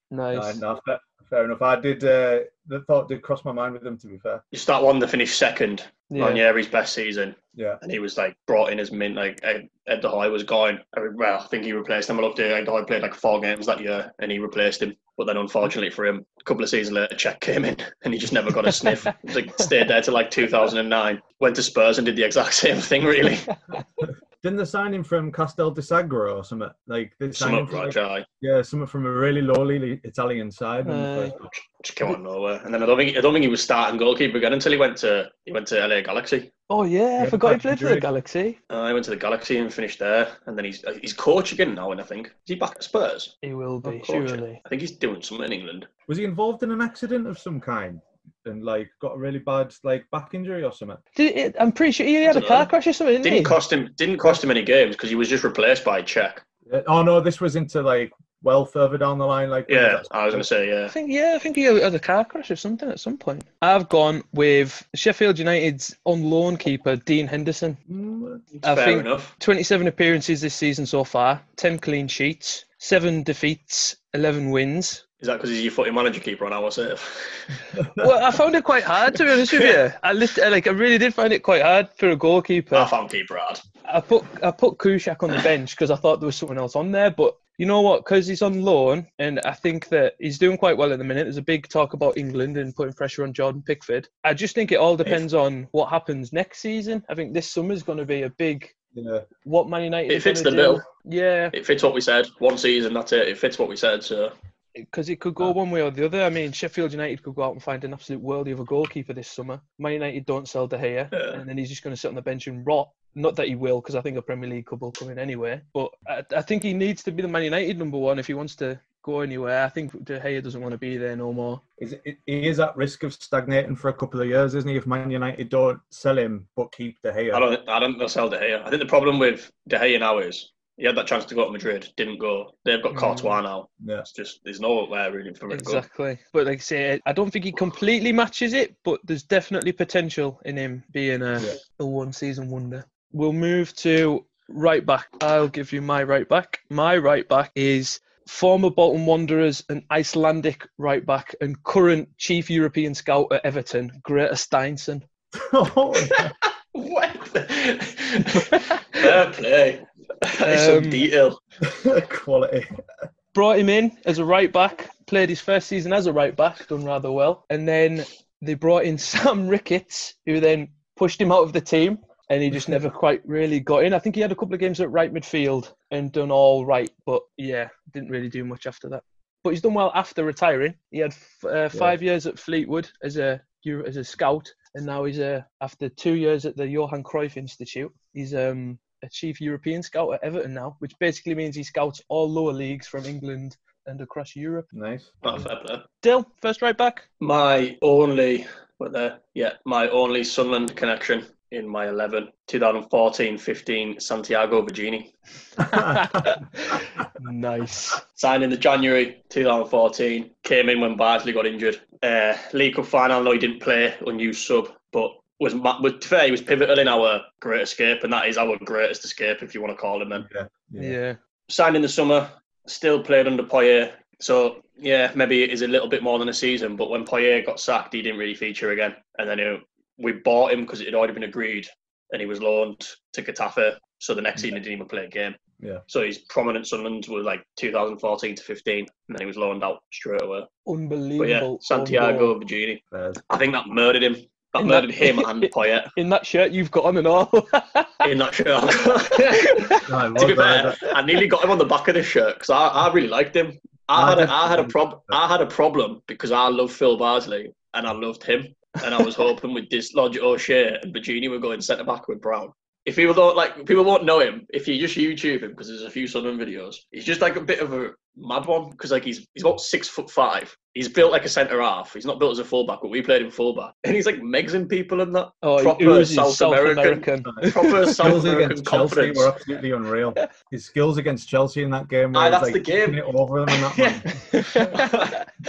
Nice. No, no, fair, fair enough. I did. Uh, the thought did cross my mind with him. To be fair, You start one to finish second, Yeah. Ranieri's best season, yeah. and he was like brought in as mint. Like Ed, Ed De Hoy was gone. I mean, well, I think he replaced him. I looked at Ed De Hoy played like four games that year, and he replaced him. But then, unfortunately for him, a couple of seasons later, Czech came in, and he just never got a sniff. like stayed there till like 2009. Went to Spurs and did the exact same thing. Really, Didn't they sign him from Castel di Sagro or something? Like they signed him somewhat from, right, aye. yeah, something from a really lowly Italian side. in the Aye. first just came out of nowhere. And then I don't think I don't think he was starting goalkeeper again until he went to he went to LA Galaxy. Oh, yeah. I Yeah, forgot he played back for injury. the Galaxy. Uh, he went to the Galaxy and finished there. And then he's uh, he's coach again now. And I think is he back at Spurs? He will Not be, coaching. surely. I think he's doing something in England. Was he involved in an accident of some kind and like got a really bad like back injury or something? Did it, I'm pretty sure he had a Dunno. car crash or something, didn't, he? Didn't cost him didn't cost him any games because he was just replaced by Czech. Uh, Oh no, this was into like well further down the line. Like when he Yeah, was at- I was gonna say I yeah. think yeah, I think he had a car crash or something at some point. I've gone with Sheffield United's on loan keeper Dean Henderson. Mm, I Fair think- enough. 27 appearances this season so far, 10 clean sheets, 7 defeats, 11 wins. Is that because he's your footy manager keeper on our save? Well, I found it quite hard to be honest with you. I lit- I, like I really did find it quite hard for a I goalkeeper. found keeper hard. I put I put Kushak on the bench because I thought there was someone else on there, but you know what? Because he's on loan, and I think that he's doing quite well at the minute. There's a big talk about England and putting pressure on Jordan Pickford. I just think it all depends on what happens next season. I think this summer's going to be a big yeah. what Man United. It are fits gonna the do. bill. Yeah, It fits what we said. One season, that's it. It fits what we said. So because it could go one way or the other. I mean, Sheffield United could go out and find an absolute worldie of a goalkeeper this summer. Man United don't sell De Gea, Yeah. and then he's just going to sit on the bench and rot. Not that he will, because I think a Premier League club will come in anyway. But I, I think he needs to be the Man United number one if he wants to go anywhere. I think De Gea doesn't want to be there no more. Is it, he is at risk of stagnating for a couple of years, isn't he? If Man United don't sell him but keep De Gea. I don't I don't think they'll sell De Gea. I think the problem with De Gea now is he had that chance to go to Madrid, didn't go. They've got Mm. Courtois now. Yeah. It's just there's nowhere really for him to go. Exactly. But like I say, I don't think he completely matches it, but there's definitely potential in him being a, Yeah. a one season wonder. We'll move to right back. I'll give you my right back. My right back is former Bolton Wanderers and Icelandic right back and current chief European scout at Everton, Greta Steinson. What? Fair play. That is some Um, detail. Quality. brought him in as a right back, played his first season as a right back, done rather well. And then they brought in Sam Ricketts, who then pushed him out of the team and he just never quite really got in. I think he had a couple of games at right midfield and done all right, but yeah, didn't really do much after that. But he's done well after retiring. He had f- uh, five years at Fleetwood as a Euro- as a scout, and now he's uh, after two years at the Johan Cruyff Institute. He's um, a chief European scout at Everton now, which basically means he scouts all lower leagues from England and across Europe. Nice. Not fair play. Dill, first right back. My only, what there? Yeah, my only Sunderland connection in my 11, 2014-15, Santiago Virginie. nice. Signed in the January 2014. Came in when Barnsley got injured. Uh, League Cup final, no, he didn't play, unused sub, but was, ma- was to be fair, he was pivotal in our great escape, and that is our greatest escape, if you want to call him then. Yeah. Signed in the summer, still played under Poyer. So, yeah, maybe it is a little bit more than a season, but when Poyer got sacked, he didn't really feature again. And then uh, we bought him because it had already been agreed, and he was loaned to Getafe. So the next season, he didn't even play a game. Yeah. So his prominent summons were like 2014 to 15, and then he was loaned out straight away. But yeah, Unbelievable. Santiago Virginie. There's- I think that murdered him. That In that- murdered him and Poyet In that shirt you've got on and all. in that shirt. No, I to be love that. fair, I nearly got him on the back of this shirt because I, I really liked him. I had a, I had a prob I had a problem because I love Phil Barsley and I loved him and I was hoping we'd dislodge O'Shea and Virginia were going centre back with Brown. If people don't like people won't know him if you just YouTube him because there's a few Sunderland videos. He's just like a bit of a mad one because like he's he's about six foot five. He's built like a centre half. He's not built as a fullback, but we played him fullback, and he's like megsing people and that. oh, Proper who is he? South American. Proper South skills American against Chelsea confidence. were absolutely unreal. His skills against Chelsea in that game, where Aye, he was, that's like, the game. kicking it over them and that